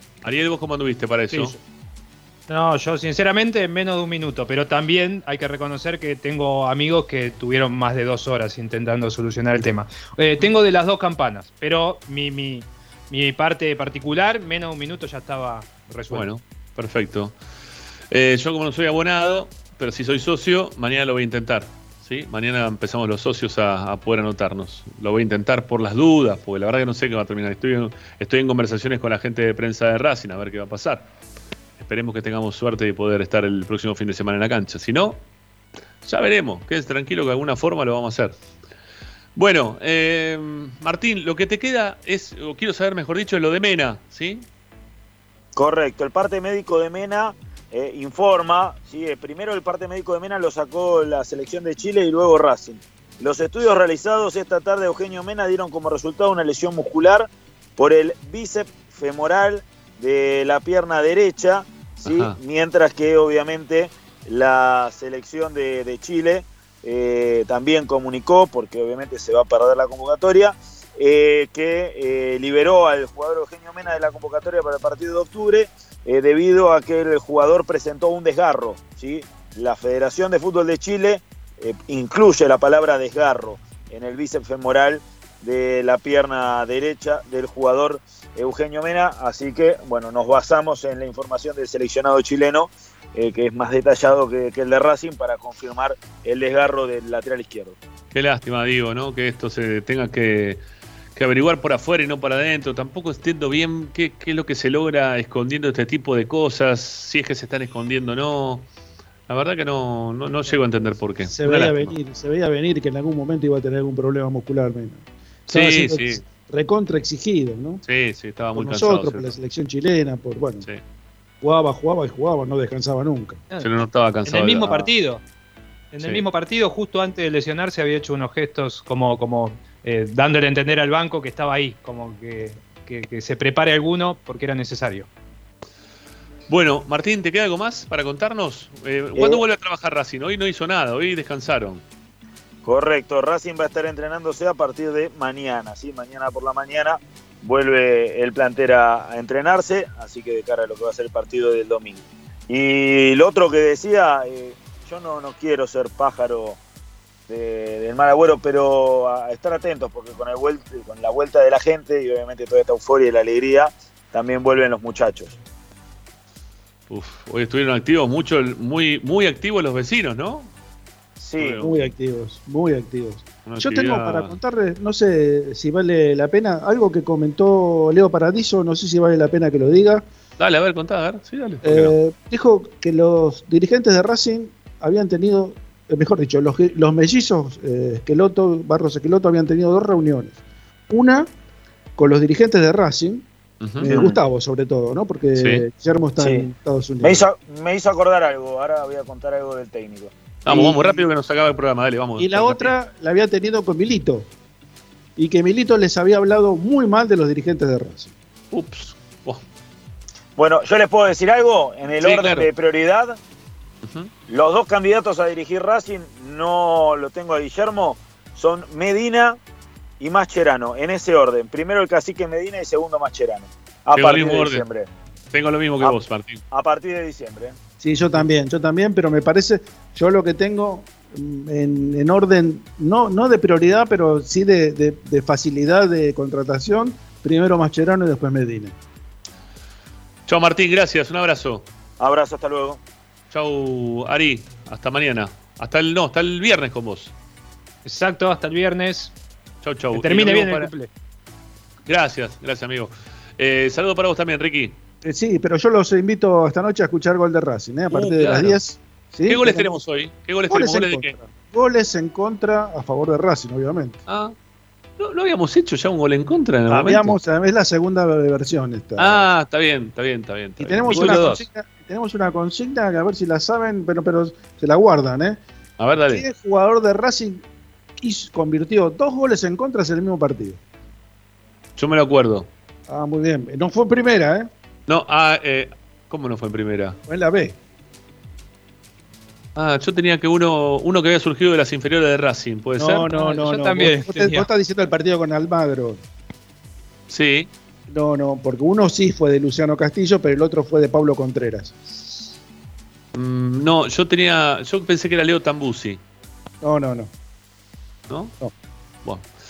Ariel, ¿vos cómo anduviste para eso? Sí, No, yo sinceramente en menos de un minuto, pero también hay que reconocer que tengo amigos que tuvieron más de dos horas intentando solucionar el tema. Eh, tengo de las dos campanas, pero mi, mi, mi parte particular, menos de un minuto ya estaba resuelto. Bueno, perfecto. Eh, yo como no soy abonado, pero si soy socio, mañana lo voy a intentar. ¿Sí? Mañana empezamos los socios a, poder anotarnos. Lo voy a intentar por las dudas, porque la verdad que no sé qué va a terminar. Estoy estoy en conversaciones con la gente de prensa de Racing a ver qué va a pasar. Esperemos que tengamos suerte de poder estar el próximo fin de semana en la cancha. Si no, ya veremos. Quédense tranquilo que de alguna forma lo vamos a hacer. Bueno, eh, Martín, lo que te queda es, o quiero saber mejor dicho, es lo de Mena, ¿sí? Correcto, el parte médico de Mena eh, informa, ¿sí? Eh, primero el parte médico de Mena lo sacó la selección de Chile y luego Racing. Los estudios realizados esta tarde de Eugenio Mena dieron como resultado una lesión muscular por el bíceps femoral de la pierna derecha, ¿sí? Mientras que obviamente la selección de, de Chile eh, también comunicó, porque obviamente se va a perder la convocatoria, eh, que eh, liberó al jugador Eugenio Mena de la convocatoria para el partido de octubre eh, debido a que el jugador presentó un desgarro. ¿sí? La Federación de Fútbol de Chile eh, incluye la palabra desgarro en el bíceps femoral de la pierna derecha del jugador Eugenio Mena, así que bueno, nos basamos en la información del seleccionado chileno, eh, que es más detallado que, que el de Racing, para confirmar el desgarro del lateral izquierdo. Qué lástima, digo, ¿no? Que esto se tenga que, que averiguar por afuera y no para adentro. Tampoco entiendo bien qué, qué es lo que se logra escondiendo este tipo de cosas, si es que se están escondiendo o no. La verdad que no, no, no llego a entender por qué. Se Una veía lástima. venir, se veía venir que en algún momento iba a tener algún problema muscular. Mena. Sí, Estaba sí. Recontra exigido, ¿no? Sí, sí, estaba Por muy cansado. nosotros, por la selección chilena, por bueno. Jugaba, jugaba y jugaba, no descansaba nunca. Se lo notaba En cansado. el mismo partido. En Sí. el mismo partido, justo antes de lesionarse, había hecho unos gestos como, como eh, dándole a entender al banco que estaba ahí, como que, que- que se prepare alguno porque era necesario. Bueno, Martín, ¿te queda algo más para contarnos? Eh, ¿Cuándo Eh. vuelve a trabajar Racing? Hoy no hizo nada, hoy descansaron. Correcto, Racing va a estar entrenándose a partir de mañana, ¿sí? Mañana por la mañana vuelve el plantel a, a entrenarse, así que de cara a lo que va a ser el partido del domingo. Y lo otro que decía, eh, yo no, no quiero ser pájaro de- del mal agüero, pero a estar atentos, porque con, el con la vuelta de la gente y obviamente toda esta euforia y la alegría, también vuelven los muchachos. Uf, hoy estuvieron activos, mucho, muy, muy activos los vecinos, ¿no? Sí. Muy activos, muy activos. Una Yo tengo para contarles, no sé si vale la pena, algo que comentó Leo Paradiso, no sé si vale la pena que lo diga. Dale, a ver, contá, a ver, sí, dale. Eh, dijo que los dirigentes de Racing habían tenido, mejor dicho, los, los mellizos eh, Esqueloto, Barros Esqueloto habían tenido dos reuniones. Una con los dirigentes de Racing, eh, Gustavo sobre todo, ¿no? Porque Sí. Guillermo está Sí. en Estados Unidos. Me hizo, me hizo acordar algo, ahora voy a contar algo del técnico. Vamos, y- vamos rápido que nos acaba el programa, dale, vamos. Y la otra la había tenido con Milito. Y que Milito les había hablado muy mal de los dirigentes de Racing. Ups. Bueno, yo les puedo decir algo, en el Sí, orden claro. de prioridad, los dos candidatos a dirigir Racing, no lo tengo a Guillermo, son Medina y Mascherano, en ese orden. Primero el cacique Medina y segundo Mascherano. A Tengo partir de orden. diciembre. Tengo lo mismo que vos, Martín. A partir de diciembre. Sí, yo también, yo también, pero me parece, yo lo que tengo mm, en, en orden, no, no de prioridad, pero sí de, de- de facilidad de contratación, primero Mascherano y después Medina. Chao, Martín, gracias, un abrazo. Abrazo, hasta luego. Chau, Ari, hasta mañana. Hasta el, no, hasta el viernes con vos. Exacto, hasta el viernes. Chau, chau. Que termine bien el cumple. Gracias, gracias, amigo. Eh, saludo para vos también, Ricky. Eh, sí, pero yo los invito esta noche a escuchar Gol de Racing, ¿eh? a partir de las Uh, claro. 10. ¿sí? ¿Qué goles tenemos hoy? ¿Qué goles, Goles tenemos? en ¿Goles de qué? Goles en contra a favor de Racing, obviamente. Ah, ¿no, no habíamos hecho ya un gol en contra en el momento? Habíamos, es la segunda versión esta. Ah, está bien, está bien, está bien. está y bien. tenemos una, consigna, tenemos una consigna que a ver si la saben, pero, pero se la guardan, ¿eh? A ver, dale. ¿Qué jugador de Racing hizo- convirtió dos goles en contra en el mismo partido? Yo me lo acuerdo. Ah, muy bien. No fue en primera, ¿eh? No, ah, eh, ¿cómo no fue en primera? Fue en la B. Ah, yo tenía que uno, uno que había surgido de las inferiores de Racing, ¿puede ser? No, no, no. yo no. también Vos, vos te- tenía. vos estás diciendo el partido con Almagro. Sí. No, no, porque uno sí fue de Luciano Castillo, pero el otro fue de Pablo Contreras. Mm, no, yo tenía. Yo pensé que era Leo Tambusi. No, no, no. ¿No? Bueno.